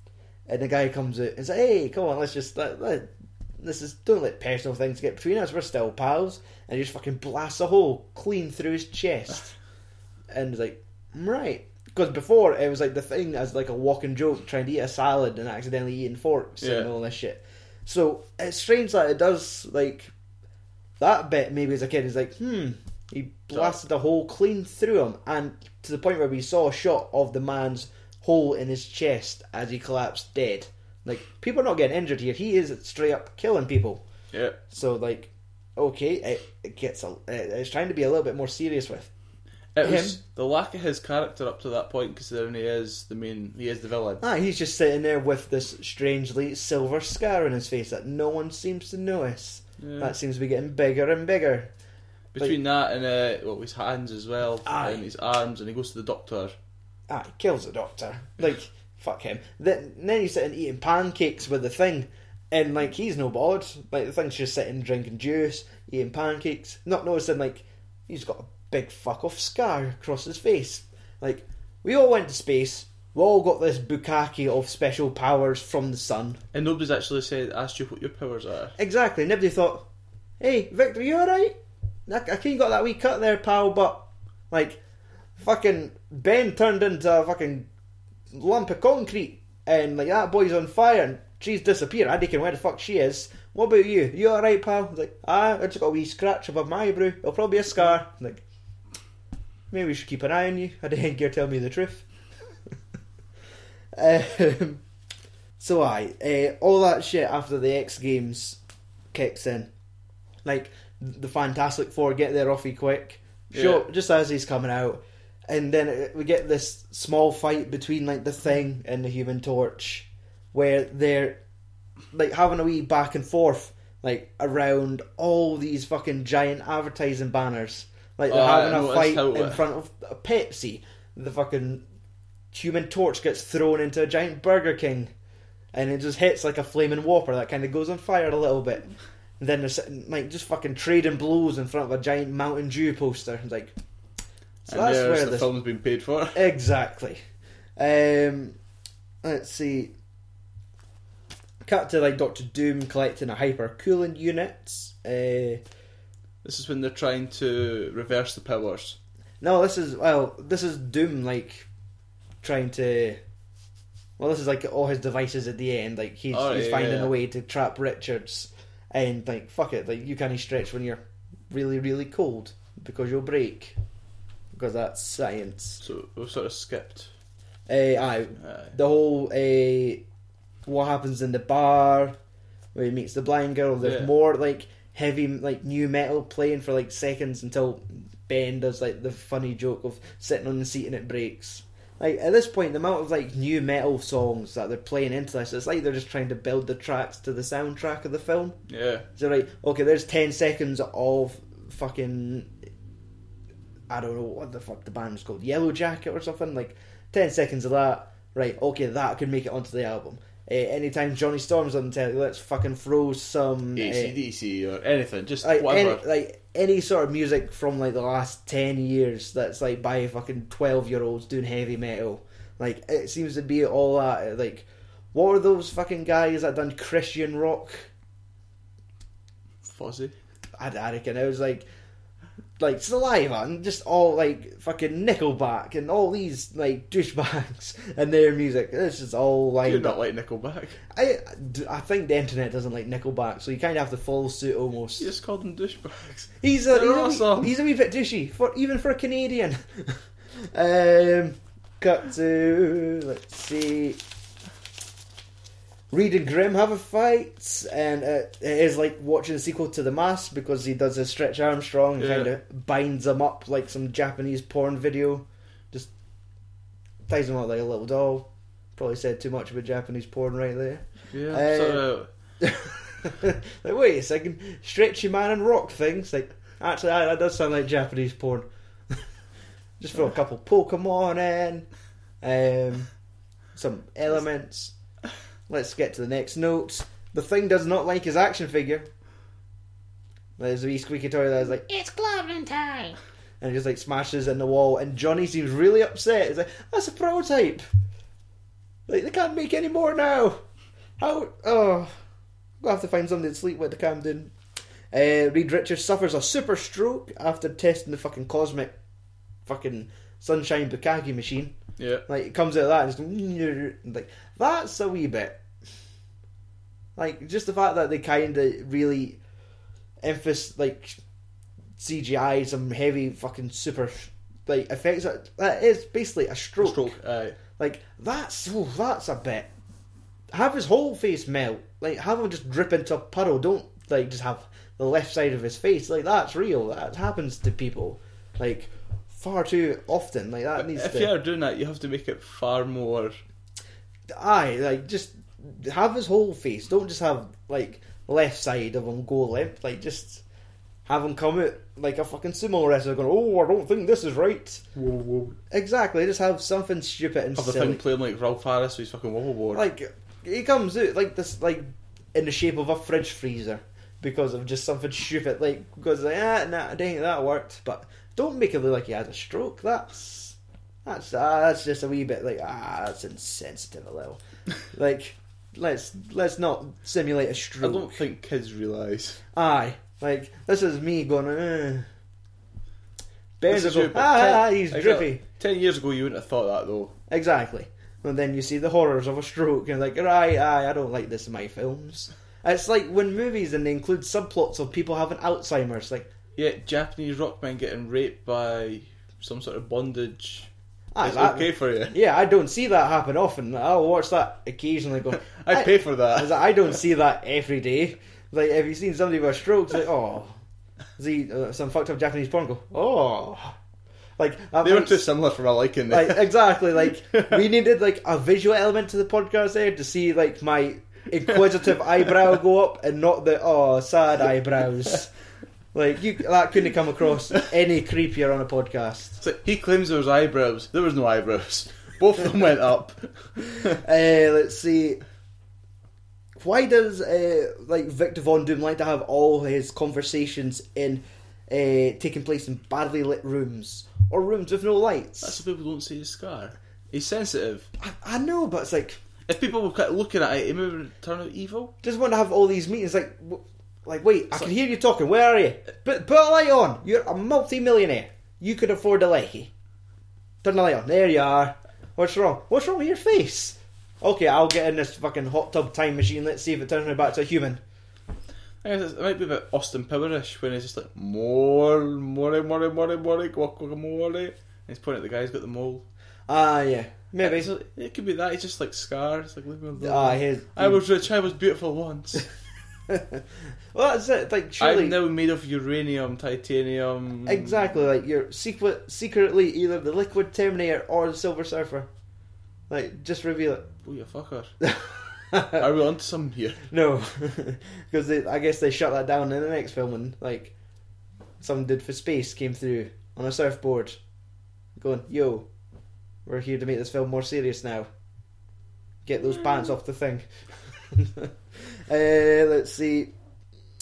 and the guy comes out and says hey come on let's just let, let, this is don't let personal things get between us we're still pals and he just fucking blasts a hole clean through his chest and he's like right because before it was like the thing as like a walking joke trying to eat a salad and accidentally eating forks Yeah. and all this shit so it's strange that it does like that bit maybe as a kid is like hmm he blasted a hole clean through him and to the point where we saw a shot of the man's hole in his chest as he collapsed dead like people are not getting injured here he is straight up killing people Yeah. so like okay it, it gets a it- it's trying to be a little bit more serious with It was Him. the lack of his character up to that point, considering he is the main, he is the villain. Ah, he's just sitting there with this strangely silver scar on his face that no one seems to notice. Yeah. That seems to be getting bigger and bigger. Between that and uh, well, his hands as well, Aye. and his arms, and he goes to the doctor. Ah, he kills the doctor. Like, fuck him. Then, then he's sitting eating pancakes with the thing, and like he's no bothered. Like the thing's just sitting drinking juice, eating pancakes, not noticing like he's got a big fuck off scar across his face. Like we all went to space. We all got this bukkake of special powers from the sun. And nobody's actually said asked you what your powers are. Exactly. Nobody thought, "Hey, Victor, you alright? I, I can got that wee cut there, pal." But like, fucking Ben turned into a fucking lump of concrete, and like that boy's on fire, and she's disappeared. I reckon where the fuck she is. What about you? You alright, pal? He's Like, ah, I just got a wee scratch above my eyebrow. It'll probably be a scar. I'm like, maybe we should keep an eye on you. I didn't you tell me the truth. um, so I uh, all that shit after the X Games kicks in, like the Fantastic Four get there off he quick. Sure, Yeah. just as he's coming out, and then it, we get this small fight between like the Thing and the Human Torch, where they're like having a wee back and forth like around all these fucking giant advertising banners. Like they're Oh, I having a noticed fight how- in front of a Pepsi. The fucking human torch gets thrown into a giant Burger King, and it just hits like a flaming whopper that kind of goes on fire a little bit. And then they're sitting like just fucking trading blows in front of a giant Mountain Dew poster. It's like so and that's there's where the this film's been paid for. exactly. Um, let's see. Cut to like Doctor Doom collecting a hypercoolant unit. Uh, This is when they're trying to reverse the powers. no, this is well, this is Doom like trying to. Well, this is like all his devices at the end. Like he's, Oh, he's yeah, finding yeah. a way to trap Richards, and like fuck it, like you can't stretch when you're really really cold because you'll break, because that's science. So we've sort of skipped. Uh, aye, Aye. the whole uh, what happens in the bar where he meets the blind girl. There's Yeah. more like heavy like new metal playing for like seconds until Ben does like the funny joke of sitting on the seat and it breaks. Like at this point, the amount of like new metal songs that they're playing into this, it's like they're just trying to build the tracks to the soundtrack of the film. Yeah. So right, okay, there's ten seconds of fucking I don't know what the fuck the band's called, Yellow Jacket or something. Like ten seconds of that, right? Okay, that could make it onto the album. Uh, anytime Johnny Storm's on the telly, let's fucking throw some uh, ACDC E or anything, just like whatever. any, like any sort of music from like the last ten years that's like by fucking twelve year olds doing heavy metal. Like it seems to be all that. uh, Like what are those fucking guys that done Christian rock? Fuzzy. I, I reckon it was like like saliva and just all like fucking Nickelback and all these like douchebags and their music. This is all You're lined not up. like Nickelback. I I think the internet doesn't like Nickelback, so you kind of have to follow suit almost. You just called them douchebags. He's a he's, They're a awesome. wee, he's a wee bit douchey for even for a Canadian. um, cut to let's see. Reed and Grimm have a fight, and uh, it is like watching the sequel to The Mask because he does his stretch Armstrong, Yeah. kind of binds them up like some Japanese porn video, just ties them up like a little doll. Probably said too much about Japanese porn right there. Yeah, Uh, sort of. like, wait a second, stretchy man and rock things. Like, actually, that, that does sound like Japanese porn. Just throw a couple Pokemon in, um, some elements. Let's get to the next note. The thing does not like his action figure. There's a wee squeaky toy that's like, It's clobbering time. and he just like smashes in the wall. And Johnny seems really upset. He's like, "That's a prototype. Like they can't make any more now. How? Oh, we'll have to find something to sleep with the Camden." Uh, Reed Richards suffers a super stroke after testing the fucking cosmic, fucking sunshine bukkake machine. Yeah. Like it comes out of that and it's like, and, like that's a wee bit. Like just the fact that they kind of really emphasize like CGI some heavy fucking super like effects that, that is basically a stroke. Stroke. Aye. Like that's oh, that's a bit. Have his whole face melt. Like have him just drip into a puddle. Don't like just have the left side of his face. Like that's real. That happens to people. Like far too often. Like that needs If to. you are doing that, you have to make it far more. Aye, like just have his whole face. Don't just have like left side of him go limp. Like just have him come out like a fucking sumo wrestler going, "Oh, I don't think this is right." Whoa, whoa. Exactly. Just have something stupid and Have the silly. thing playing like Ralph Harris with his fucking wobble board. like he comes out like this, like in the shape of a fridge freezer because of just something stupid. Like because like ah, nah, dang, that worked. But don't make it look like he had a stroke. That's that's ah, that's just a wee bit like ah, that's insensitive a little. like let's let's not simulate a I stroke. don't think kids realise. Aye, like this is me going. Uh, Bears This are is you, going, but ah, ten- he's exactly. drippy. Ten years ago, you wouldn't have thought that though. Exactly. And then you see the horrors of a stroke, and like, right, aye, I don't like this in my films. It's like when movies and they include subplots of people having Alzheimer's. Like, Yeah, Japanese rock men getting raped by some sort of bondage. ah, It's that- okay for you. Yeah, I don't see that happen often. I'll watch that occasionally. Go, I pay for I, was that. like, I don't see that every day. Like, have you seen somebody with a stroke? It's like, oh, see uh, some fucked up Japanese porn. Go, oh, like that They were might- too similar for my liking. like Like, exactly like we needed like a visual element to the podcast there to see like my inquisitive eyebrow go up and not the oh sad eyebrows like you that couldn't have come across any creepier on a podcast it's like, he claims there was eyebrows. There was no eyebrows. Both of them went up. uh, let's see why does uh, like Victor Von Doom like to have all his conversations in uh, taking place in badly lit rooms or rooms with no lights That's why people don't see his scar. He He's sensitive. I, I know, but it's like If people were kind of looking at it, he maybe would turn out evil. doesn't want to have all these meetings. Like, w- like wait, I can hear you talking. Where are you? But put a light on. You're a multi-millionaire. You could afford a lecky. Turn the light on. There you are. What's wrong? What's wrong with your face? Okay, I'll get in this fucking hot tub time machine. Let's see if it turns me back to a human. I guess it's- it might be a bit Austin Powerish when he's just like more, more, more, more, more, guacamole. And he's pointing at the guy who's got the mole. Ah, yeah, maybe. It's like- It could be that. He's just like scarred. It's like leave me alone. Ah, his. I was rich. I was beautiful once. well, that's it. Like, surely. I'm now made of uranium, titanium. Exactly, like you're secret, secretly either the Liquid Terminator or the Silver Surfer. Like, just reveal Oh, you fucker. it. Are we onto something here? no, because I guess they shut that down in the next film when like some dude for space came through on a surfboard, going, "Yo, we're here to make this film more serious now. Get those pants off the thing." uh, let's see.